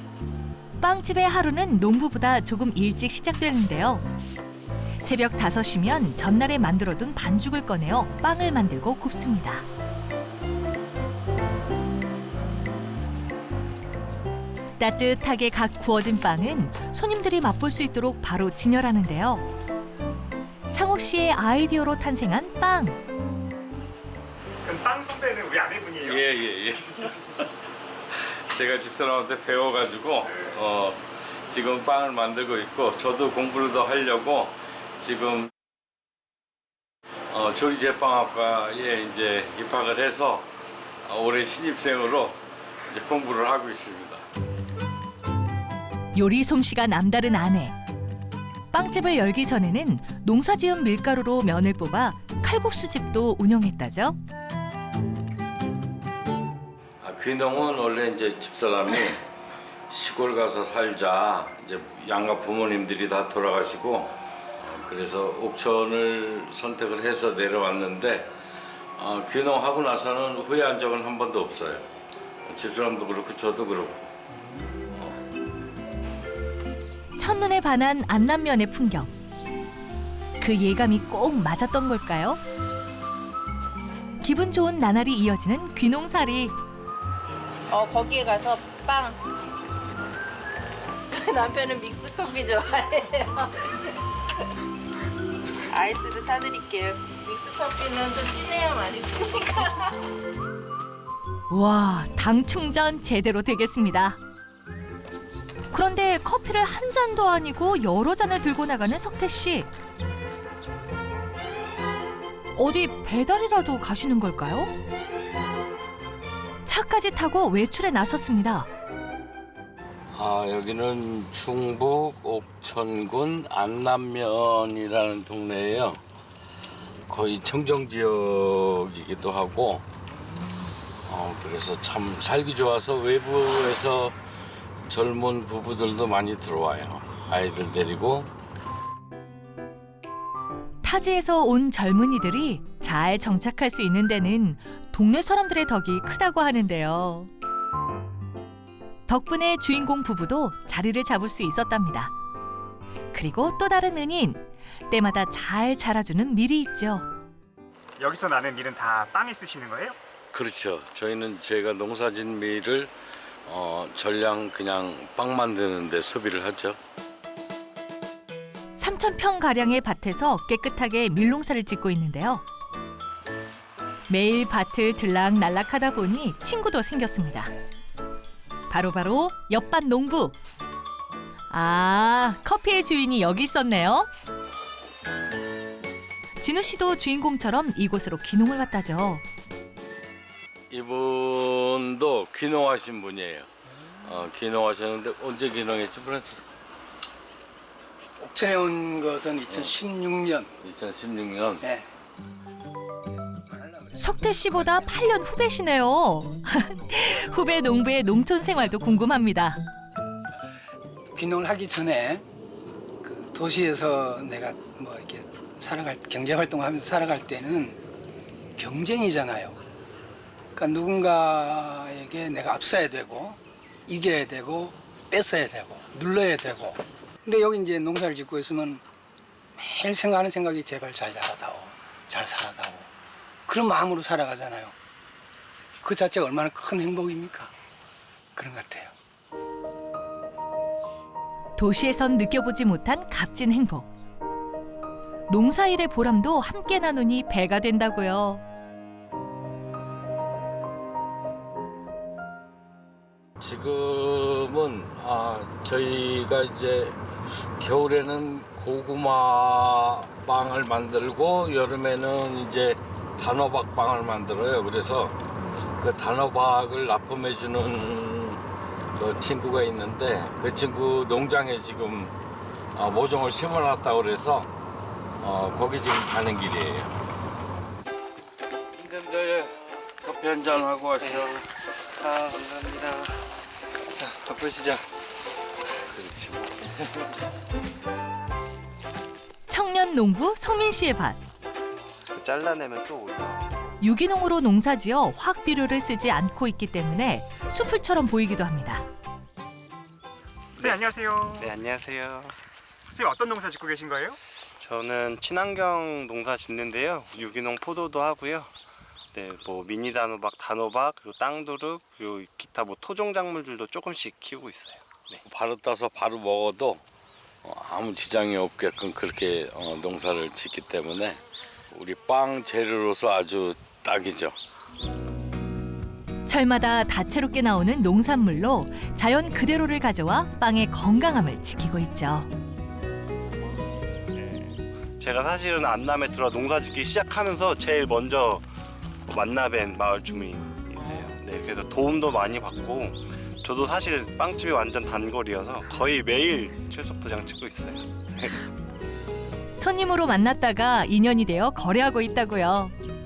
빵집의 하루는 농부보다 조금 일찍 시작되는데요. 새벽 5시면 전날에 만들어둔 반죽을 꺼내어 빵을 만들고 굽습니다. 따뜻하게 각 구워진 빵은 손님들이 맛볼 수 있도록 바로 진열하는데요. 상옥 씨의 아이디어로 탄생한 빵. 그럼 빵 선배는 우리 아내분이에요? 예 예 예, 제가 집사람한테 배워가지고 어, 지금 빵을 만들고 있고 저도 공부를 더 하려고 지금 어, 조리 제빵학과에 이제 입학을 해서 어, 올해 신입생으로 이제 공부를 하고 있습니다. 요리 솜씨가 남다른 아내. 빵집을 열기 전에는 농사지은 밀가루로 면을 뽑아 칼국수집도 운영했다죠. 아, 귀농은 원래 이제 집사람이 시골 가서 살자 이제 양가 부모님들이 다 돌아가시고 어, 그래서 옥천을 선택을 해서 내려왔는데 어, 귀농하고 나서는 후회한 적은 한 번도 없어요. 집사람도 그렇고 저도 그렇고 첫눈에 반한 안남면의 풍경. 그 예감이 꼭 맞았던 걸까요? 기분 좋은 나날이 이어지는 귀농살이. 어 거기에 가서 빵. 남편은 믹스 커피 좋아해요. 아이스를 타드릴게요. 믹스 커피는 좀 진해야 맛있으니까. 와, 당 충전 제대로 되겠습니다. 그런데 커피를 한 잔도 아니고 여러 잔을 들고 나가는 석태 씨. 어디 배달이라도 가시는 걸까요? 차까지 타고 외출에 나섰습니다. 아 여기는 충북 옥천군 안남면이라는 동네예요. 거의 청정 지역이기도 하고 어, 그래서 참 살기 좋아서 외부에서 젊은 부부들도 많이 들어와요. 아이들 데리고 타지에서 온 젊은이들이 잘 정착할 수 있는 데는 동네 사람들의 덕이 크다고 하는데요. 덕분에 주인공 부부도 자리를 잡을 수 있었답니다. 그리고 또 다른 은인, 때마다 잘 자라주는 밀이 있죠. 여기서 나는 밀은 다 빵에 쓰시는 거예요? 그렇죠. 저희는 제가 농사진 밀을 어, 전량 그냥 빵 만드는데 소비를 하죠. 3,000평 가량의 밭에서 깨끗하게 밀농사를 짓고 있는데요. 매일 밭을 들락날락하다 보니 친구도 생겼습니다. 바로바로 옆밭 농부. 아, 커피의 주인이 여기 있었네요. 진우 씨도 주인공처럼 이곳으로 귀농을 왔다죠. 이분도 귀농하신 분이에요. 어, 귀농하셨는데 언제 귀농했지? 프란치스 옥천에 온 것은 2016년. 2016년. 예. 석태 씨보다 8년 후배시네요. 후배 농부의 농촌 생활도 궁금합니다. 귀농을 하기 전에 그 도시에서 내가 뭐 이렇게 살아갈 경제 활동을 하면서 살아갈 때는 경쟁이잖아요. 그러니까 누군가에게 내가 앞서야 되고 이겨야 되고 뺏어야 되고 눌러야 되고. 근데 여기 이제 농사를 짓고 있으면 매일 생각하는 생각이 제발 잘 자라다오, 잘 살아다오. 그런 마음으로 살아가잖아요. 그 자체가 얼마나 큰 행복입니까? 그런 것 같아요. 도시에선 느껴보지 못한 값진 행복. 농사일의 보람도 함께 나누니 배가 된다고요. 지금은 아, 저희가 이제 겨울에는 고구마 빵을 만들고 여름에는 이제 단호박 빵을 만들어요. 그래서 그 단호박을 납품해 주는 그 친구가 있는데 그 친구 농장에 지금 아, 모종을 심어놨다고 그래서 어, 거기 지금 가는 길이에요. 근데 커피 한 잔 하고 왔어. 아 감사합니다. 자 바쁘시죠? 그렇지. 청년 농부 성민 씨의 밭. 잘라내면 또 올라. 유기농으로 농사지어 화학 비료를 쓰지 않고 있기 때문에 수풀처럼 보이기도 합니다. 네 안녕하세요. 네 안녕하세요. 선생님 어떤 농사 짓고 계신 거예요? 저는 친환경 농사 짓는데요. 유기농 포도도 하고요. 네, 뭐 미니 단호박, 단호박, 그리고 땅두릅, 그리고 기타 뭐 토종 작물들도 조금씩 키우고 있어요. 네. 바로 따서 바로 먹어도 어, 아무 지장이 없게끔 그렇게 어, 농사를 짓기 때문에 우리 빵 재료로서 아주 딱이죠. 철마다 다채롭게 나오는 농산물로 자연 그대로를 가져와 빵의 건강함을 지키고 있죠. 제가 사실은 안남에 들어 농사 짓기 시작하면서 제일 먼저 만나뵌 마을 주민이세요. 네, 그래서 도움도 많이 받고 저도 사실 빵집이 완전 단골이어서 거의 매일 출석 도장 찍고 있어요. 손님으로 만났다가 인연이 되어 거래하고 있다고요.